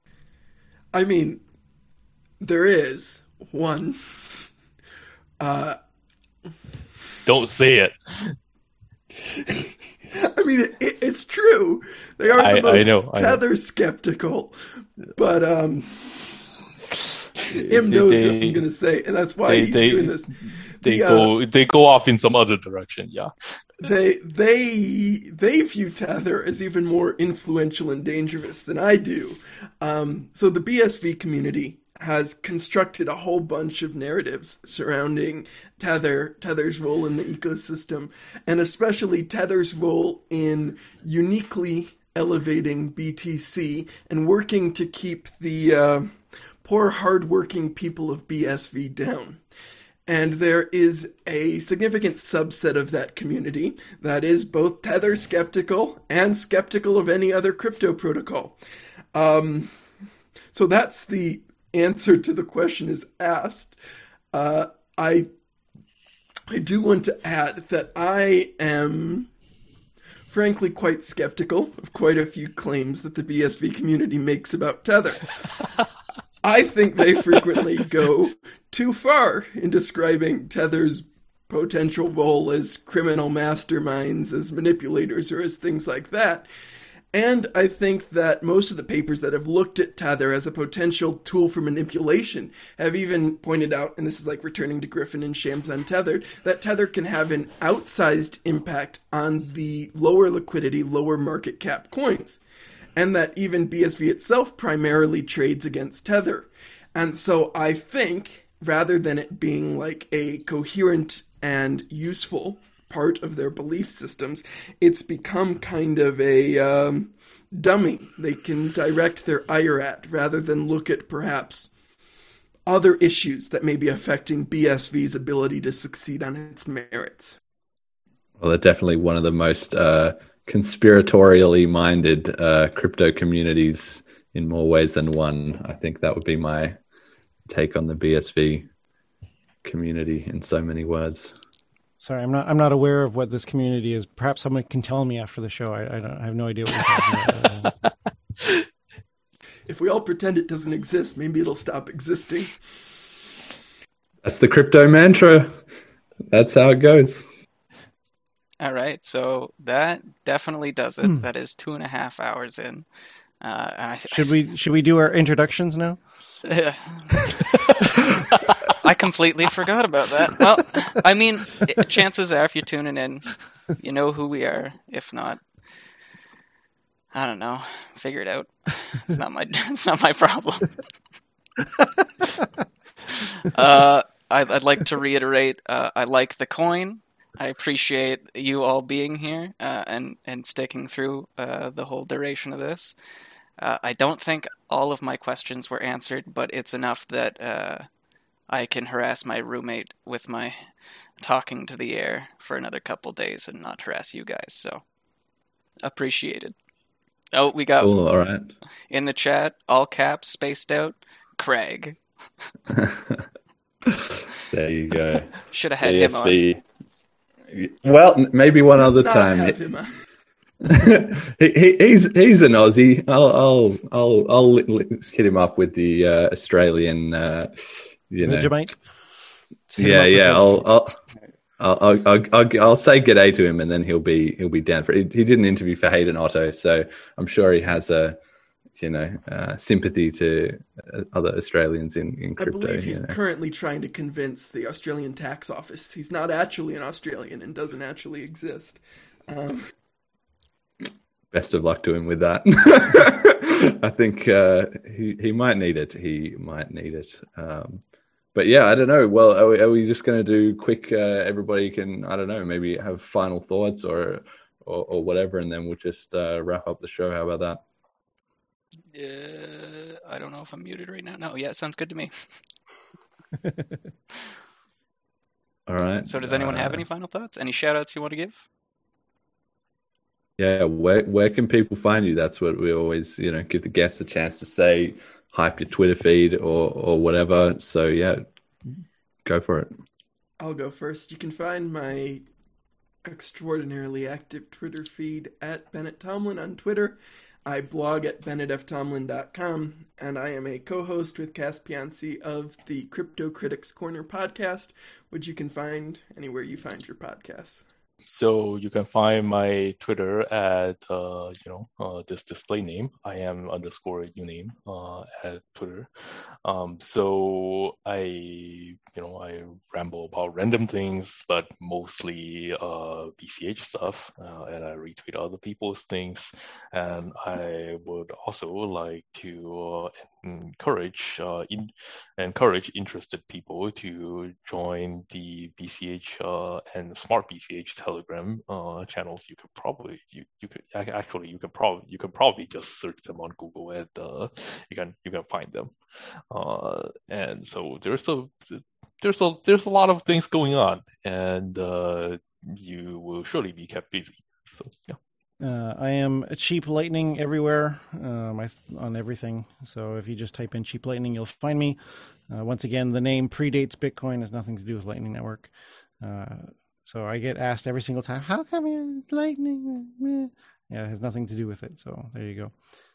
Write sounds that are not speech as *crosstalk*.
I mean, there is one. Uh, Don't say it. I mean, it, it, it's true. They are the most I know, tether know. skeptical, but um, him knows they, what I'm going to say, and that's why they, he's they, doing this. They the, go, uh, they go off in some other direction. Yeah, they they they view tether as even more influential and dangerous than I do. Um, so the BSV community has constructed a whole bunch of narratives surrounding Tether, Tether's role in the ecosystem, and especially Tether's role in uniquely elevating BTC and working to keep the uh, poor, hardworking people of BSV down. And there is a significant subset of that community that is both Tether skeptical and skeptical of any other crypto protocol. Um, so that's the answer to the question is asked, uh, I I do want to add that I am frankly quite skeptical of quite a few claims that the BSV community makes about Tether. *laughs* I think they frequently go too far in describing Tether's potential role as criminal masterminds, as manipulators, or as things like that. And I think that most of the papers that have looked at Tether as a potential tool for manipulation have even pointed out, and this is like returning to Griffin and Shams Untethered, that Tether can have an outsized impact on the lower liquidity, lower market cap coins. And that even BSV itself primarily trades against Tether. And so I think rather than it being like a coherent and useful part of their belief systems, it's become kind of a um, dummy they can direct their ire at rather than look at perhaps other issues that may be affecting BSV's ability to succeed on its merits. Well, they're definitely one of the most uh, conspiratorially minded uh, crypto communities in more ways than one. I think that would be my take on the BSV community in so many words. Sorry, I'm not. I'm not aware of what this community is. Perhaps someone can tell me after the show. I, I, I have no idea what you're *laughs* if we all pretend it doesn't exist, maybe it'll stop existing. That's the crypto mantra. That's how it goes. All right, so that definitely does it. Hmm. That is two and a half hours in. Uh, I, should I, we should we do our introductions now? *laughs* *laughs* I completely forgot about that. Well, I mean, chances are if you're tuning in, you know who we are. If not, I don't know. Figure it out. It's not my. *laughs* It's not my problem. *laughs* uh, I'd, I'd, like to reiterate. Uh, I like the coin. I appreciate you all being here uh, and and sticking through uh, the whole duration of this. Uh, I don't think all of my questions were answered, but it's enough that uh, I can harass my roommate with my talking to the air for another couple days and not harass you guys. So appreciated. Oh, we got cool, all right. in the chat, all caps, spaced out, Craig. *laughs* there you go. Should have had ASV. him on. Well, maybe one other not time. *laughs* he, he, he's he's an Aussie. I'll I'll I'll I'll hit him up with the uh, Australian uh, you know, Vegemite. *laughs* Yeah, yeah. I'll, I'll, I'll, I'll, I'll, I'll, say g'day to him, and then he'll be he'll be down for it. He, he did an interview for Hayden Otto, so I'm sure he has a you know uh, sympathy to uh, other Australians in, in crypto. I believe he's you know. currently trying to convince the Australian tax office he's not actually an Australian and doesn't actually exist. Um... Best of luck to him with that. *laughs* I think uh, he he might need it. He might need it. Um, but yeah, I don't know. Well, are we, are we just going to do quick? Uh, everybody can, I don't know, maybe have final thoughts or or, or whatever, and then we'll just uh, wrap up the show. How about that? Uh, I don't know if I'm muted right now. No, yeah, sounds good to me. *laughs* All right. So, does anyone have uh, any final thoughts? Any shout outs you want to give? Yeah, where where can people find you? That's what we always, you know, give the guests a chance to say hype your Twitter feed or or whatever. So yeah, go for it. I'll go first. You can find my extraordinarily active Twitter feed at Bennett Tomlin on Twitter. I blog at bennettftomlin.com, and I am a co-host with Cas Piancey of the Crypto Critics Corner podcast, which you can find anywhere you find your podcasts. So you can find my Twitter at uh, you know uh, this display name. I am underscore uname uh, at Twitter. Um, so I you know I ramble about random things, but mostly uh, BCH stuff, uh, and I retweet other people's things. And I would also like to uh, encourage uh, in, encourage interested people to join the BCH and Smart BCH Telegram uh, channels. You could probably you, you could actually you could probably you could probably just search them on Google and uh, you can you can find them. Uh, and so there's a there's a there's a lot of things going on, and uh, you will surely be kept busy. So yeah. Uh, I am cheap lightning everywhere um, on everything. So if you just type in cheap lightning, you'll find me. Uh, once again, the name predates Bitcoin, has nothing to do with Lightning Network. Uh, so I get asked every single time, "How come you Lightning?" Yeah, it has nothing to do with it. So there you